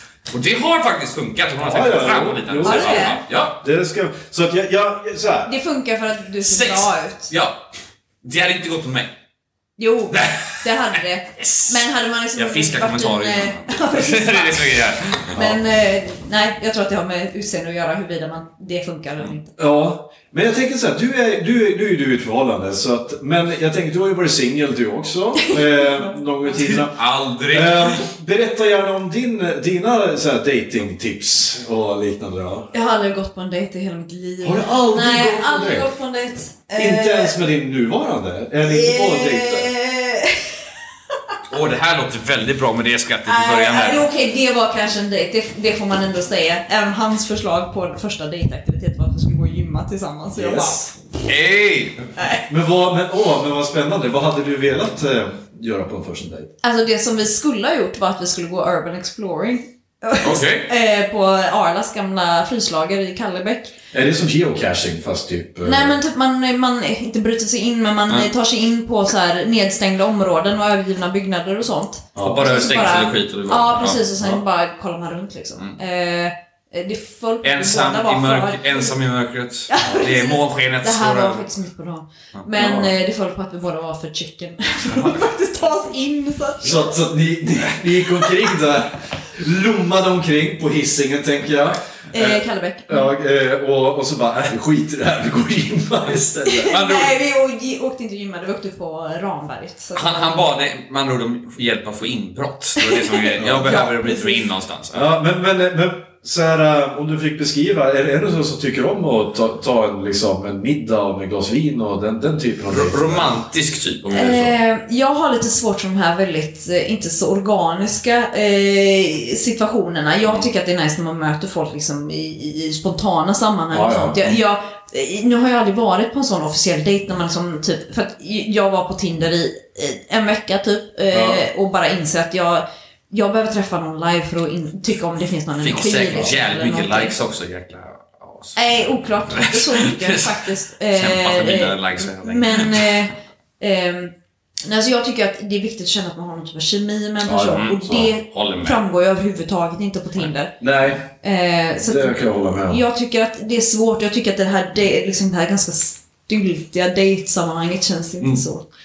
Och det har faktiskt funkat, hon har Ja, sagt ja, fram jo, och lite. jo. Så, Har det? ja, ja. Det ska, så att jag, jag så här. Det funkar för att du ser Sex. bra ut. Ja. Det hade inte gått på mig. Jo, det hade det. Men hade man liksom... Jag fiskar varit kommentarer en, eh, innan. Ja, precis. det är det som jag gör. Men eh, nej, jag tror att det har med utseende att göra, huruvida man, det funkar eller inte. Ja, men jag tänker så här, du är, du, är- du är du i ett förhållande, så att, men jag tänker, du har ju varit singel du också, eh, någon gång i tiden. Aldrig. Eh, berätta gärna om din, dina så här, datingtips och liknande. Ja. Jag har aldrig gått på en dejt i hela mitt liv. Har du aldrig nej, gått på en aldrig dejt? gått på en dejt? Inte ens med din nuvarande? Eller inte bara dejter? Eh. Åh, det här låter väldigt bra med det skrattet i början Nej, här. Eh, okej, det var kanske en dejt. Det, det får man ändå säga. Även hans förslag på första dejtaktivitet var att vi skulle gå och gymma tillsammans. Så jag Yes. Hej! Men vad, men, åh, men vad spännande, vad hade du velat eh, göra på en första dejt? bara, alltså det som vi skulle ha gjort var att vi skulle gå urban exploring. Okej. Eh, på Arlas gamla fryslager i Kallebäck. Mm. Är det som geocaching fast typ... eh, Nej men typ man, man eh, inte bryter sig in men man Mm. eh, tar sig in på så här nedstängda områden och övergivna byggnader och sånt. Och bara över stängsel och skit. Och det var- Ja precis och sen ja. Mm. bara kollar man runt liksom. Eh, det föll på Ensam båda var i, mörk, för- ensam i mörkret. Ja, det är precis. månskenet Det här slår var över. faktiskt mitt på dagen. Men Ja. eh, det föll på att vi båda var för chicken. För att faktiskt ta oss in så att... Så, att- så att ni, ni, ni gick omkring där. Lommade omkring på hissingen tänker jag. Eh, Kallebäck. Ja, eh, och, och så bara, äh, skit i det här, vi går in här istället. Andra ord- Nej, vi å- gi- åkte inte och gymmade. Vi åkte på Ramberget. Så att- Han, han bad dig, med andra ord om hjälp att få inbrott. Det var det som var grejen. Jag behöver Ja, bryta mig precis. in någonstans. Ja, men, men, eh, men så här, eh, om du fick beskriva, är, är det så som tycker om att ta, ta en, liksom, en middag och med glas vin och den, den typen av R- grejer? romantisk typ, om jag säger så. Eh, jag har lite svårt för de här väldigt, eh, inte så organiska eh, situationerna. Mm. Jag tycker att det är nice när man möter folk liksom i, i, i spontana sammanhang och Ja, ja. sånt. Mm. Jag, jag, eh, nu har jag aldrig varit på en sån officiell dejt när man liksom typ, för att jag var på Tinder i eh, en vecka typ eh, Ja. och bara inser att jag, jag behöver träffa någon live för att in, tycka om det finns någon Fick energi. säkert liksom, eller jävligt mycket någonting. likes också, jäkla as. Nej, oklart. Inte så mycket faktiskt. Kämpa för mina Eh, likes helt enkelt. Men... Eh, ehm, nej, alltså jag tycker att det är viktigt att känna att man har någon typ av kemi med en Ja, person. mm, och så. det Håller med. framgår ju överhuvudtaget inte på Tinder. Nej, Eh, så det att, kan jag hålla med om. jag tycker att det är svårt. Jag tycker att det här, det, är liksom det här ganska styltiga dejtsammanhanget känns Mm. inte så.